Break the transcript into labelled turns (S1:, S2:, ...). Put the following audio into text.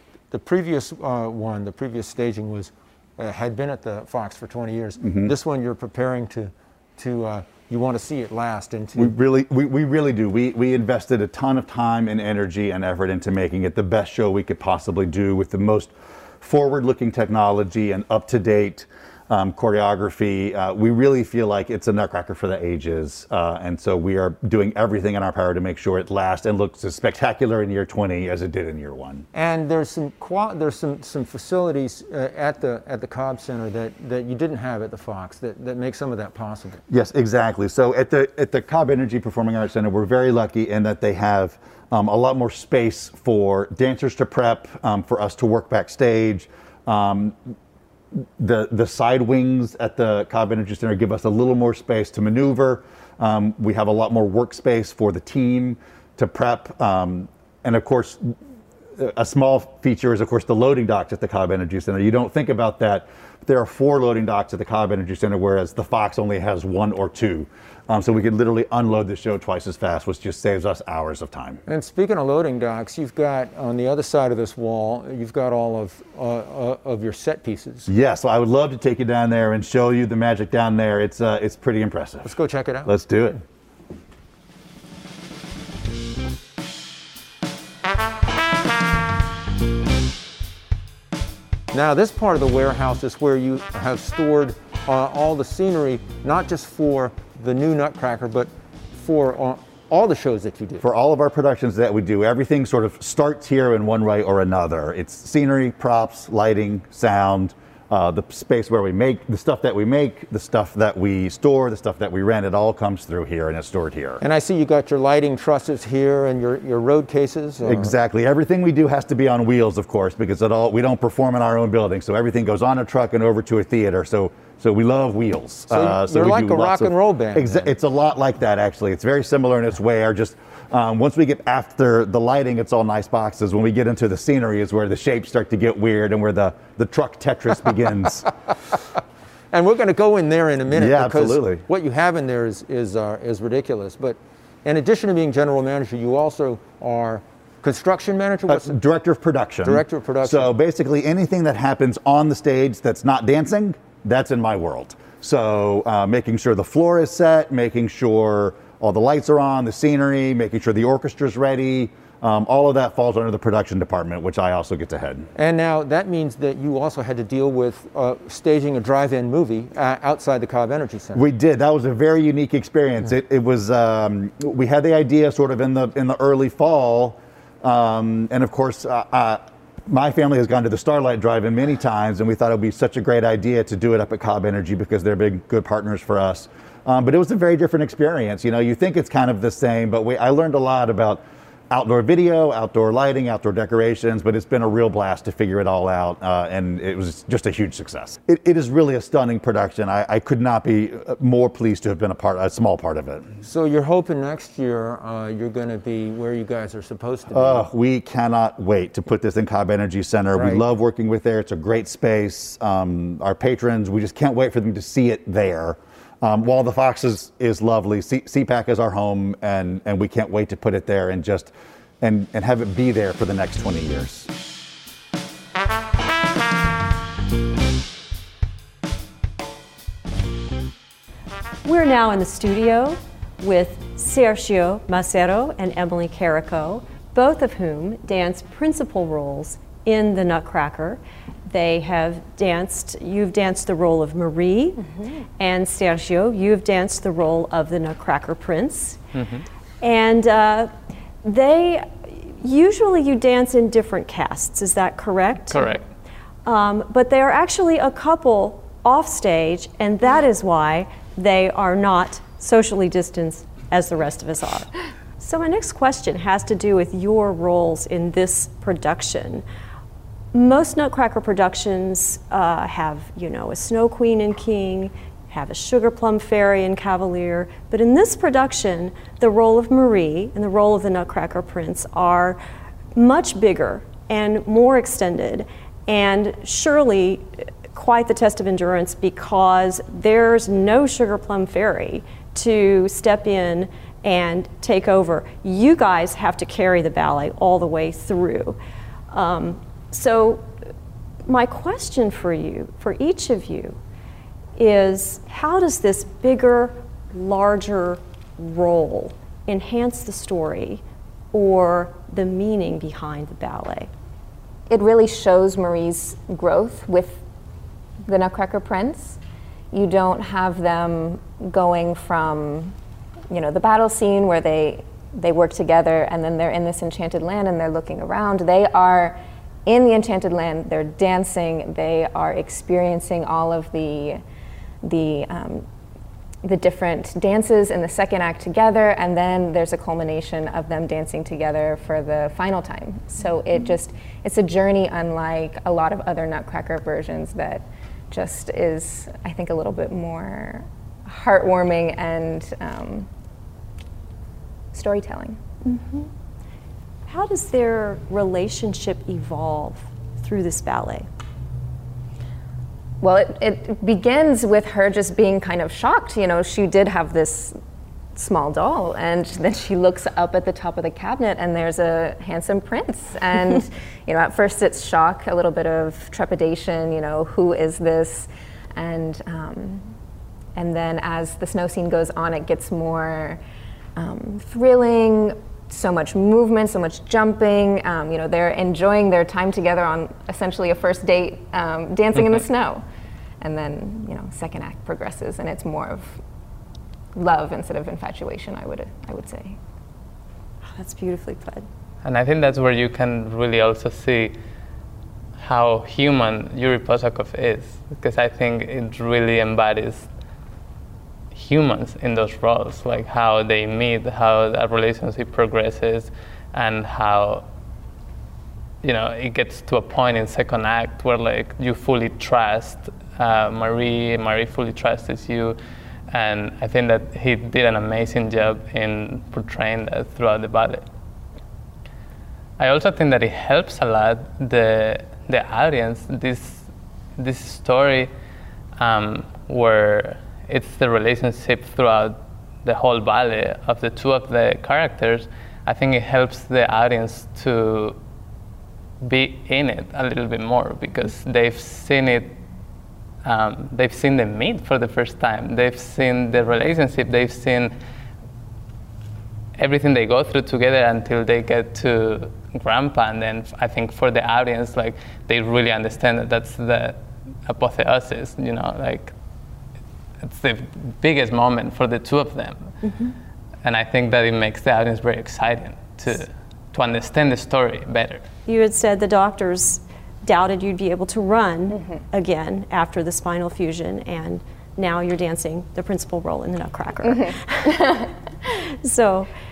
S1: the previous uh, one, the previous staging was uh, had been at the Fox for 20 years.
S2: Mhm.
S1: This one you're preparing to to uh, you want to see it last and to
S2: We really, we, we really do. We, we invested a ton of time and energy and effort into making it the best show we could possibly do with the most forward-looking technology and up-to-date um, choreography. Uh, we really feel like it's a Nutcracker for the ages, uh, and so we are doing everything in our power to make sure it lasts and looks as spectacular in year 20 as it did in year one.
S1: And there's some there's some some facilities uh, at the at the Cobb Center that, that you didn't have at the Fox that, that make some of that possible.
S2: Yes, exactly. So at the at the Cobb Energy Performing Arts Center, we're very lucky in that they have um, a lot more space for dancers to prep, um, for us to work backstage. Um, the the side wings at the Cobb Energy Center give us a little more space to maneuver. Um, we have a lot more workspace for the team to prep, um, and of course, a small feature is, of course, the loading docks at the Cobb Energy Center. You don't think about that. There are four loading docks at the Cobb Energy Center, whereas the Fox only has one or two. Um, so we could literally unload the show twice as fast, which just saves us hours of time.
S1: And speaking of loading docks, you've got on the other side of this wall, you've got all of uh, uh, of your set pieces.
S2: Yeah, so I would love to take you down there and show you the magic down there. It's uh, it's pretty impressive.
S1: Let's go check it out.
S2: Let's do it.
S1: Now, this part of the warehouse is where you have stored uh, all the scenery, not just for the new Nutcracker, but for all the shows that you do.
S2: For all of our productions that we do, everything sort of starts here in one way or another. It's scenery, props, lighting, sound, uh, the space where we make the stuff that we make, the stuff that we store, the stuff that we rent. It all comes through here and it's stored here.
S1: And I see you got your lighting trusses here and your, your road cases. uh,
S2: Exactly. Everything we do has to be on wheels, of course, because it all we don't perform in our own building. So everything goes on a truck and over to a theater. So so we love wheels. Uh,
S1: So you're like a rock and roll band,
S2: Exa- it's a lot like that, actually. It's very similar in its way. Our just um, once we get after the lighting, it's all nice boxes. When we get into the scenery, is where the shapes start to get weird and where the the truck Tetris begins.
S1: And we're going to go in there in a minute.
S2: Yeah,
S1: because
S2: absolutely.
S1: What you have in there is is uh, is ridiculous. But in addition to being general manager, you also are construction manager. What's
S2: Uh, director of production.
S1: Director of production.
S2: So basically, anything that happens on the stage that's not dancing, that's in my world. So uh, making sure the floor is set, making sure all the lights are on, the scenery, making sure the orchestra's ready. Um, all of that falls under the production department, which I also get to head.
S1: And now that means that you also had to deal with uh, staging a drive-in movie uh, outside the Cobb Energy Center.
S2: We did. That was a very unique experience. It, it was. Um, we had the idea sort of in the in the early fall, um, and of course, uh, uh, my family has gone to the Starlight Drive-In many times, and we thought it would be such a great idea to do it up at Cobb Energy because they're big, good partners for us. Um, but it was a very different experience. You know, you think it's kind of the same, but we, I learned a lot about outdoor video, outdoor lighting, outdoor decorations, but it's been a real blast to figure it all out, uh, and it was just a huge success. It, it is really a stunning production. I, I could not be uh, more pleased to have been a part, a small part of it.
S1: So you're hoping next year uh, you're going to be where you guys are supposed to be.
S2: Uh, we cannot wait to put this in Cobb Energy Center.
S1: Right.
S2: We love working with there. It's a great space. Um, our patrons, we just can't wait for them to see it there. Um, while the Fox is, is lovely, C- CPAC is our home, and, and we can't wait to put it there and just and, and have it be there for the next 20 years.
S3: We're now in the studio with Sergio Masero and Emily Carrico, both of whom dance principal roles in The Nutcracker. They have danced, you've danced the role of Marie, and Sergio, you've danced the role of the Nutcracker Prince. And uh, they, usually you dance in different casts, is that correct?
S4: Correct.
S3: Um, but they are actually a couple off stage, and that is why they are not socially distanced as the rest of us are. So, my next question has to do with your roles in this production. Most Nutcracker productions uh, have, you know, a Snow Queen and King, have a Sugar Plum Fairy and Cavalier, but in this production, the role of Marie and the role of the Nutcracker Prince are much bigger and more extended, and surely quite the test of endurance because there's no Sugar Plum Fairy to step in and take over. You guys have to carry the ballet all the way through. Um, so, my question for you, for each of you, is how does this bigger, larger role enhance the story or the meaning behind the ballet?
S5: It really shows Marie's growth with the Nutcracker Prince. You don't have them going from, you know, the battle scene where they they work together and then they're in this enchanted land and they're looking around. They are in the enchanted land. They're dancing. They are experiencing all of the the um, the different dances in the second act together, and then there's a culmination of them dancing together for the final time. So it just it's a journey unlike a lot of other Nutcracker versions that just is, I think, a little bit more heartwarming and um, storytelling.
S3: How does their relationship evolve through this ballet?
S5: Well, it, it begins with her just being kind of shocked. You know, she did have this small doll, and then she looks up at the top of the cabinet, and there's a handsome prince. And you know, at first it's shock, a little bit of trepidation. You know, who is this? And um, and then as the snow scene goes on, it gets more um, thrilling. So much movement, so much jumping. Um, you know, they're enjoying their time together on essentially a first date, um, dancing in the snow. And then, you know, second act progresses, and it's more of love instead of infatuation. I would, I would say.
S3: Oh, that's beautifully put.
S4: And I think that's where you can really also see how human Yuri Possokhov is, because I think it really embodies humans in those roles, like how they meet, how that relationship progresses, and how you know it gets to a point in second act where like you fully trust uh, Marie, Marie fully trusts you, and I think that he did an amazing job in portraying that throughout the ballet. I also think that it helps a lot the the audience. This this story um, where it's the relationship throughout the whole ballet of the two of the characters. I think it helps the audience to be in it a little bit more because they've seen it. Um, they've seen them meet for the first time. They've seen the relationship. They've seen everything they go through together until they get to grand pas and then i think for the audience like they really understand that that's the apotheosis you know like it's the biggest moment for the two of them
S3: Mhm.
S4: and i think that it makes the audience very excited to to understand the story better
S3: You had said the doctors doubted you'd be able to run mm-hmm. again after the spinal fusion, and now you're dancing the principal role in the Nutcracker. Mm-hmm. so,